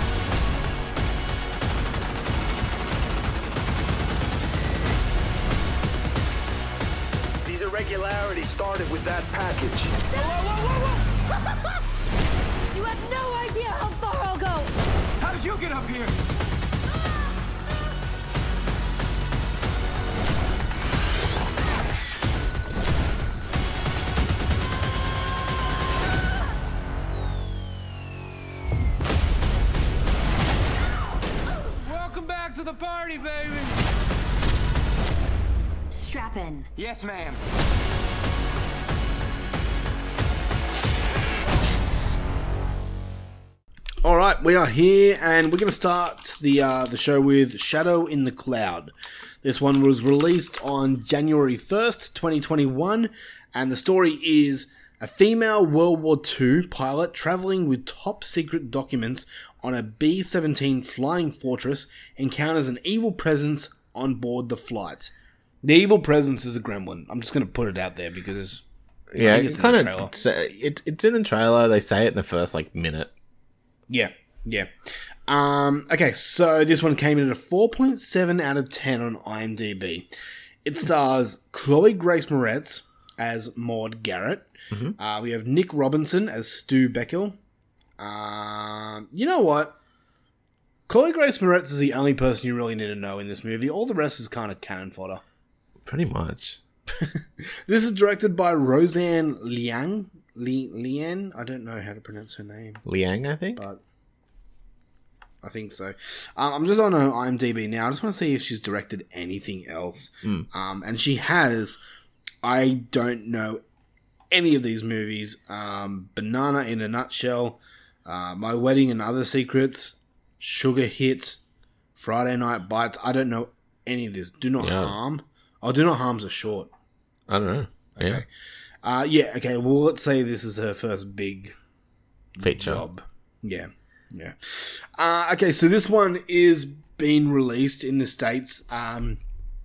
These irregularities started with that package. Whoa, whoa, whoa, whoa, whoa! You have no idea how far I'll go! How did you get up here? Welcome back to the party, baby! Strap in. Yes, ma'am. All right, we are here, and we're going to start the uh, the show with Shadow in the Cloud. This one was released on January first, twenty twenty one, and the story is a female World War II pilot traveling with top secret documents on a B seventeen flying fortress encounters an evil presence on board the flight. The evil presence is a gremlin. I'm just going to put it out there because it's Yeah, think it's it's in the kind of trailer. it's, it's it's in the trailer. They say it in the first like minute. Yeah, yeah. Um, okay, so this one came in at a 4.7 out of 10 on IMDb. It stars Chloe Grace Moretz as Maud Garrett. Uh, we have Nick Robinson as Stu Beckel. Um, you know what? Chloe Grace Moretz is the only person you really need to know in this movie. All the rest is kind of cannon fodder. Pretty much. This is directed by Roseanne Liang. Li- Lian? I don't know how to pronounce her name. Liang, I think. but I think so. Um, I'm just on her IMDb now. I just want to see if she's directed anything else. Um, and she has. I don't know any of these movies. Um, Banana in a Nutshell, uh, My Wedding and Other Secrets, Sugar Hit, Friday Night Bites. I don't know any of this. Do not Yeah. harm. Oh, Do Not Harm's a short. I don't know. Yeah. Uh, yeah. Okay. Well, let's say this is her first big Feature. job. Yeah, yeah. Uh, okay, so this one is being released in the states. Um,